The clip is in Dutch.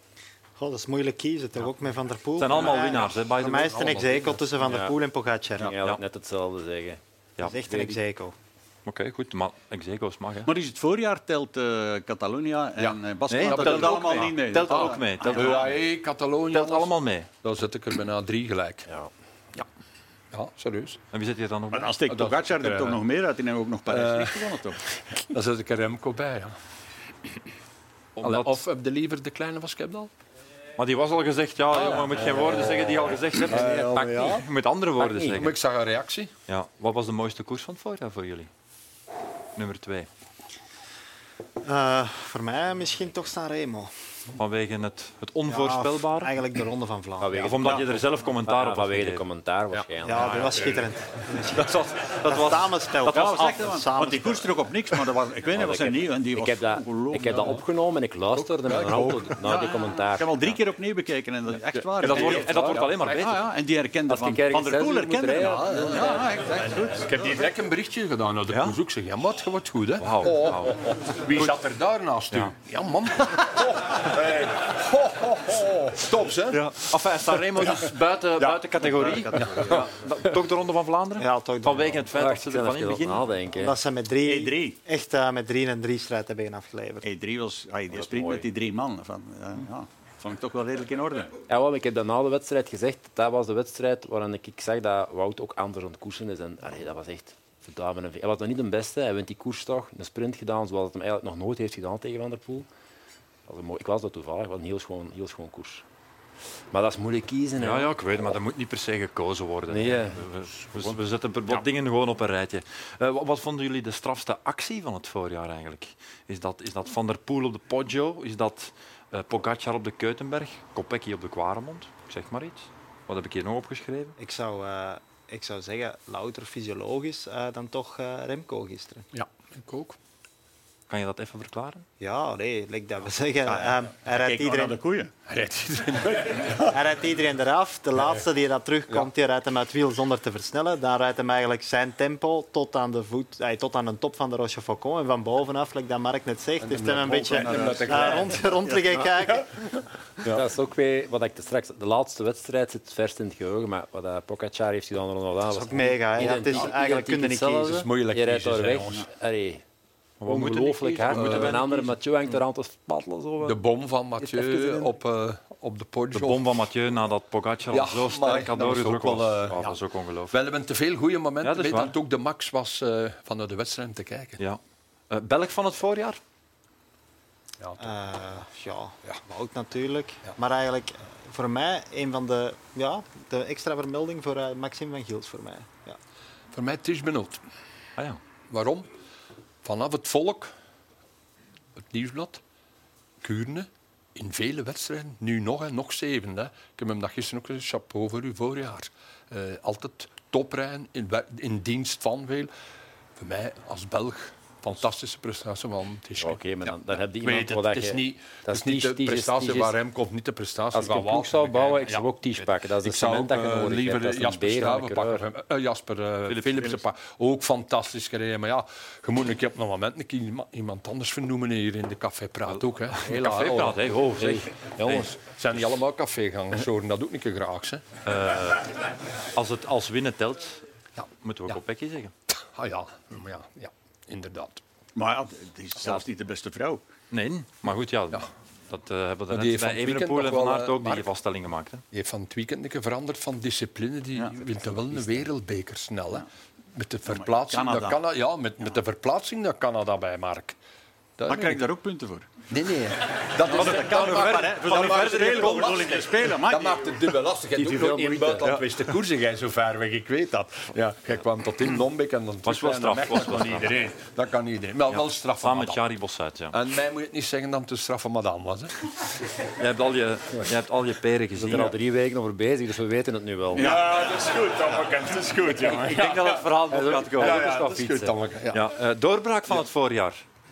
Goh, dat is moeilijk kiezen, toch ook met Van der Poel. zijn allemaal Ja, winnaars. Hè, by the Voor mij way. is het een exekel tussen Van der Ja. Poel en Pogacar. Ik ging eigenlijk net hetzelfde zeggen. Ja, Dat is oké, echt een exekel. goed. Maar execo's mag. Hè. Maar is het voorjaar telt eh Catalonia en eh, Baskeland, Nee, telt dat telt ook allemaal mee. niet mee. Ah. Telt ook mee. Ah, Telt, UAE, Catalonië, telt alles. allemaal mee. Dan zet ik er bijna drie gelijk. Ja. Ja, serieus. En wie zit hier dan nog Maar bij? dan steekt Ah, dat- Pogacar er eh, toch nog meer uit. Die hebben ook nog Parijs niet gewonnen, toch? Dan zet ik er Remco bij. Ja. Omdat- Of heb je liever de kleine van Schepdal? Maar die was al gezegd, Ah, ja, jongen, je moet geen woorden zeggen die je al gezegd hebt. Nee, pak niet. Je moet andere woorden Nee, maar zeggen. ik zag een reactie. Ja, wat was de mooiste koers van het voorjaar voor jullie? Nummer twee. Eh, voor mij misschien toch Sanremo. Vanwege het, het Ja, onvoorspelbare? eigenlijk de Ronde van Vlaanderen. Of omdat je er zelf commentaar op had Ah, vanwege de gegeven? commentaar waarschijnlijk. Ja, dat was schitterend. Dat was, dat Dat was, was samenspel. dat was Ja, we af. zeggen dat, Want die koers trok op niks, maar dat was, ik weet niet, was ik er heb- nieuw. En die Ik was heb, dat, ongelooflijk. ik heb dat opgenomen en ik luisterde met een auto naar die commentaar. Ik heb al drie keer opnieuw bekeken en dat is echt waar. en dat wordt, die- en dat wordt alleen maar Ah, beter. ja, en die herkende Als van, ik ergens van der zes Poel uur herkende moet hem. rijden, Ja, ja, ja, echt, echt goed. Ik heb die direct een berichtje gedaan naar de koers ook. Zeg, ja, maat, je wordt goed, hè? Wauw, Oh, wauw. Wie zat er daar naast u? Ja, man. Hey. Ho, ho, ho. Stop, hè? Ja. Enfin, Sanremo is dus buiten, buiten categorie. Ja. Da- Toch de Ronde van Vlaanderen? Ja, toch de Vanwege het feit dat Wacht, ze Ah, ik er zal van in even het begin... nadenken. Omdat ze met drie, E3. echt eh, met drie en drie strijd hebben afgeleverd. E3 was, ah, die spreekt met die drie man. Van, ja, ja, vond ik toch wel redelijk in orde. Ja, want ik heb dat na de wedstrijd gezegd. Dat was de wedstrijd waarin ik, ik zag dat Wout ook anders aan het koersen is. En allee, dat was echt verduimen. Hij was nog niet de beste. Hij wint die koers toch. Een sprint gedaan zoals het hem eigenlijk nog nooit heeft gedaan tegen Van der Poel. Dat was een mooi, ik was dat toevallig. Wat een heel schoon, heel schoon koers. Maar dat is moeilijk kiezen. hè. Ja, ja, ik weet het, maar dat moet niet per se gekozen worden. Nee, hè. We, we- we zetten per- wat dingen gewoon op een rijtje. Eh, wat, wat vonden jullie de strafste actie van het voorjaar eigenlijk? Is dat, is dat Van der Poel op de Poggio? Is dat eh Pogacar op de Keutenberg? Kopecky op de Quaremond? Ik zeg maar iets. Wat heb ik hier nog opgeschreven? Ik zou, eh, ik zou zeggen, louter fysiologisch eh, dan toch eh, Remco gisteren. Ja, ik ook. Kan je dat even verklaren? Ja, nee, like dat we zeggen. ehm, Kijk nou hij, rijdt naar de iedereen, koeien. hij rijdt iedereen eraf. De laatste die dat terugkomt, die rijdt hem uit het wiel zonder te versnellen. Dan rijdt hem eigenlijk zijn tempo tot aan de, voet, eh, tot aan de top van de Rochefoucauld. En van bovenaf, like dat Mark net zegt, heeft hem een beetje eh, rond, rond liggen kijken. Dat is ook weer wat ik te straks. De laatste wedstrijd zit vers in het geheugen, maar wat eh, Pogacar heeft gedaan onder andere. Dat is ook mega. hè. Het is eigenlijk kunnen niet kiezen. moeilijk Je rijdt daar kiezen, hè, weg. Allee, moeten niet ongelooflijk kiezen, hard. we moeten een wel andere Mathieu hangt er aan te spattelen. Zo. De bom van Is het even Mathieu in- op, eh, op de De Poggio. bom van Mathieu nadat Pogacar Ja, al zo sterk maar had dat was ook doorgedrukt. wel, was. eh, Ja, ja. Dat is ook ongelooflijk. We hebben te veel goede momenten. Ja, dat is weet waar. dat het ook de max was eh van de wedstrijd te kijken. Ja. Eh, Belg van het voorjaar? Eh, ja, Wout natuurlijk. Maar eigenlijk eh, voor mij een van de, ja, de extra vermelding voor eh, Maxime van Gils voor mij. Ja. Voor mij Tish Benoot. Ah, ja. Waarom? Vanaf het volk, het nieuwsblad, Kuurne, in vele wedstrijden, nu nog en nog zeven. Hè. Ik heb hem dat gisteren ook gezegd, chapeau voor uw voorjaar. Eh, altijd toprijden, in, wer- in dienst van veel. Voor mij als Belg, fantastische prestatie van Tish. Ja, Oké, maar dan, dan heb je Ik iemand weet het, waar het dat is je- niet, dat het is is niet Tish, de Tish is- prestatie Tish is- waar hem komt, niet de prestatie Als ik van een ploeg Waalsen zou bouwen, ik bekijken. zou ook Tish pakken. Dat is Ik het zou cement ook, dat je eh, nodig hebt. liever Dat is een Jasper beer aan de Staven pakken. kruif. Eh, Jasper eh, Philipsen pakken. Ook fantastisch gereden. Maar ja, je moet een keer op een moment een keer iemand- iemand anders vernoemen hier in de Café Praat ook. Hè. Hela, Café hoor. praat, hè. Ho, zeg. Jongens, zijn niet allemaal cafégangers, horen dat ook niet graag. Hè. Als het als winnen telt, Ja. moeten we Ja. Kopecky zeggen. Ah ja, maar ja, ja inderdaad. Maar ja, het is zelfs niet de beste vrouw. Nee, maar goed, ja. Dat eh, hebben we er die heeft net van bij het weekend Evenepoel en nog Van wel, Aert eh, ook die Mark. vaststelling gemaakt. Hè. Die heeft van het weekend een keer veranderd van discipline. Die wint dan wel een wereldbeker snel. Hè. Met de verplaatsing Canada. naar Canada. Ja, met, met de verplaatsing naar Canada bij Mark. Maar Dat weet krijg ik ik. daar ook punten voor? Nee, nee. Dat is Dat kan ook maar, hè. Voor dat de maakt verdere het heel goal bedoel ik te spelen. maar Dat maakt het dubbel lastig. Je Die doet veel ook in het moeite. buitenland wist de koersen, jij zo ver weg, ik weet dat. Ja, jij kwam tot in Lombik en dan Was wel terug naar straf, Mechelen. was wel Dat kan straf. iedereen. Dat kan iedereen. Maar wel straf van Samen met madame. Jari Bossuit, ja. En mij moet je het niet zeggen dat het een straf van madame was. Hè. Jij hebt al je, jij hebt al je peren We zijn er gezien. al drie weken over bezig, dus we weten het nu wel. Ja, dat is goed, Tommeken. Dat is goed, jongen. Ik denk dat het verhaal nog gaat komen. dat is goed, Tommeke. Ja. Ja, eh, doorbraak van het voorjaar.